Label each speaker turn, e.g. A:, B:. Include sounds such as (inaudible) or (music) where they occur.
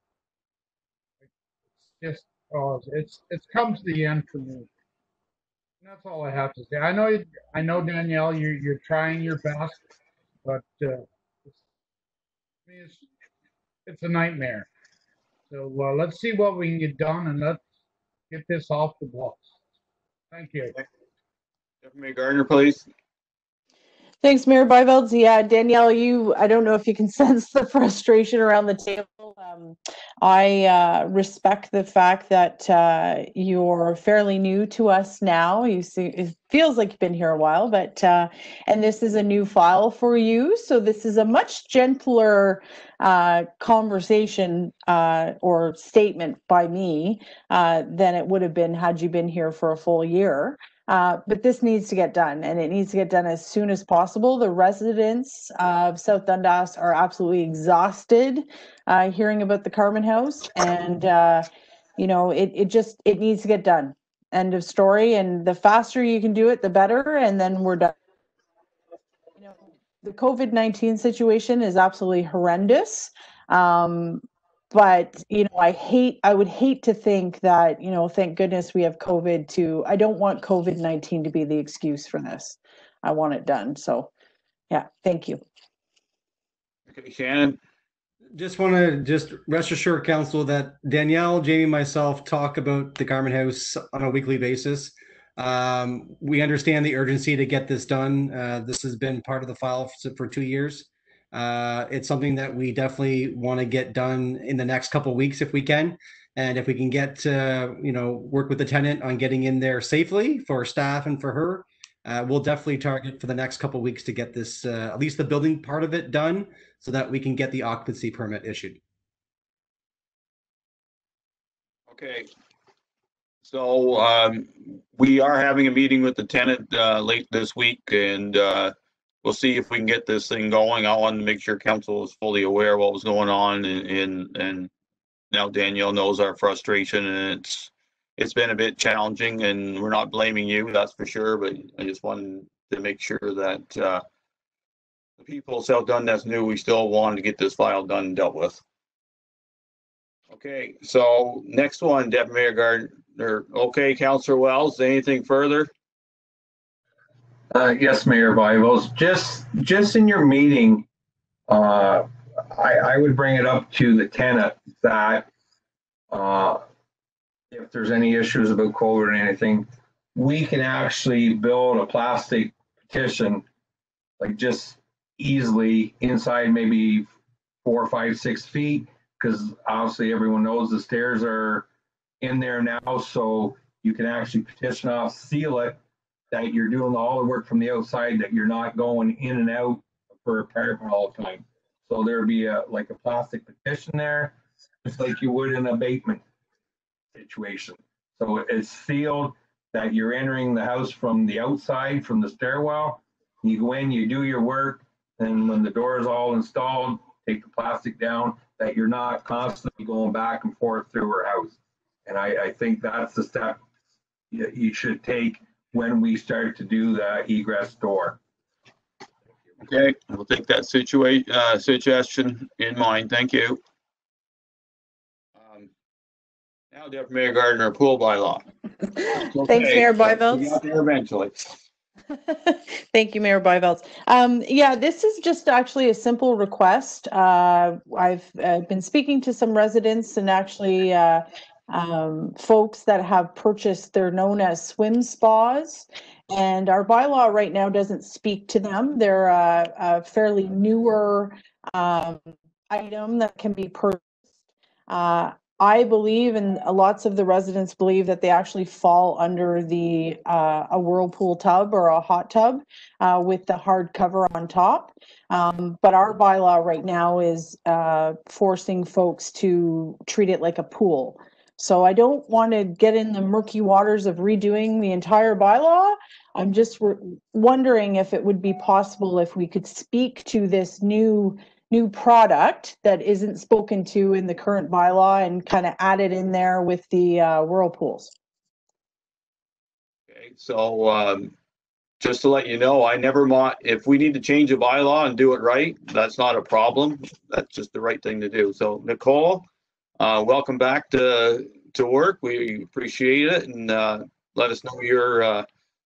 A: it's just oh, it's it's come to the end for me. And that's all I have to say. I know I know Danielle, you're you're trying your best, but uh, it's, it's it's a nightmare. So uh, let's see what we can get done and let's get this off the books. Thank you.
B: Deputy Gardner, please.
C: Thanks, Mayor Byvelds. Yeah, Danielle, you, I don't know if you can (laughs) sense the frustration around the table. Um, I uh, respect the fact that uh, you're fairly new to us now. You see, it feels like you've been here a while, but, uh, and this is a new file for you. So this is a much gentler uh, conversation uh, or statement by me uh, than it would have been had you been here for a full year. Uh, but this needs to get done and it needs to get done as soon as possible. The residents of South Dundas are absolutely exhausted uh, hearing about the Carman House and, uh, you know, it, it just, it needs to get done. End of story. And the faster you can do it, the better. And then we're done. You know, the COVID-19 situation is absolutely horrendous. Um, but, you know, I hate, I would hate to think that, you know, thank goodness we have COVID to, I don't want COVID-19 to be the excuse for this. I want it done. So, yeah, thank you.
B: Okay, Shannon,
D: Just want to just rest assured, council, that Danielle, Jamie, myself talk about the Carman House on a weekly basis. Um, we understand the urgency to get this done. Uh, this has been part of the file for, for two years. Uh, it's something that we definitely want to get done in the next couple weeks if we can. And if we can get, uh, you know, work with the tenant on getting in there safely for staff and for her, uh, we'll definitely target for the next couple weeks to get this, uh, at least the building part of it done so that we can get the occupancy permit issued.
B: okay. So, um, we are having a meeting with the tenant, uh, late this week and, uh, we'll see if we can get this thing going. I wanted to make sure council was fully aware of what was going on and, and, and now Danielle knows our frustration and it's, it's been a bit challenging and we're not blaming you, that's for sure, but I just wanted to make sure that, uh, the people of South Dundas knew we still wanted to get this file done and dealt with. Okay, so next one, Deputy Mayor Gardner, okay, Counselor Wells, anything further?
E: Uh, yes, Mayor Byvelds, just, just in your meeting, uh, I, I would bring it up to the tenant that, uh, if there's any issues about COVID or anything, we can actually build a plastic petition, like just easily inside maybe four, five, six feet, because obviously everyone knows the stairs are in there now, so you can actually petition off, seal it, that you're doing all the work from the outside, that you're not going in and out for apartment all the time. So there'd be a, like a plastic petition there, just like you would in abatement situation. So it's sealed that you're entering the house from the outside, from the stairwell. You go in, you do your work, and when the door is all installed, take the plastic down, that you're not constantly going back and forth through her house. And I, I think that's the step you should take when we start to do the egress door.
B: Okay, we'll take that situation, uh, suggestion in mind, thank you. Um, Now Deputy Mayor Gardner, pool bylaw. (laughs)
C: Thanks,
B: Okay,
C: Mayor
B: We
C: Byvelds.
B: got there eventually. (laughs)
C: Thank you, Mayor Byvelds. Um, yeah, this is just actually a simple request. Uh, I've uh, been speaking to some residents and actually uh, um, folks that have purchased, they're known as swim spas. And our bylaw right now doesn't speak to them. They're a, a fairly newer um, item that can be purchased. Uh, I believe, and lots of the residents believe that they actually fall under the, uh, a whirlpool tub or a hot tub, uh, with the hard cover on top. Um, but our bylaw right now is, uh, forcing folks to treat it like a pool. So I don't want to get in the murky waters of redoing the entire bylaw. I'm just w- wondering if it would be possible if we could speak to this new new product that isn't spoken to in the current bylaw and kind of add it in there with the uh, whirlpools.
B: Okay, so, um, just to let you know, I never want, if we need to change a bylaw and do it right, that's not a problem. That's just the right thing to do. So Nicole, uh, welcome back to, to work. We appreciate it and, uh, let us know your, uh,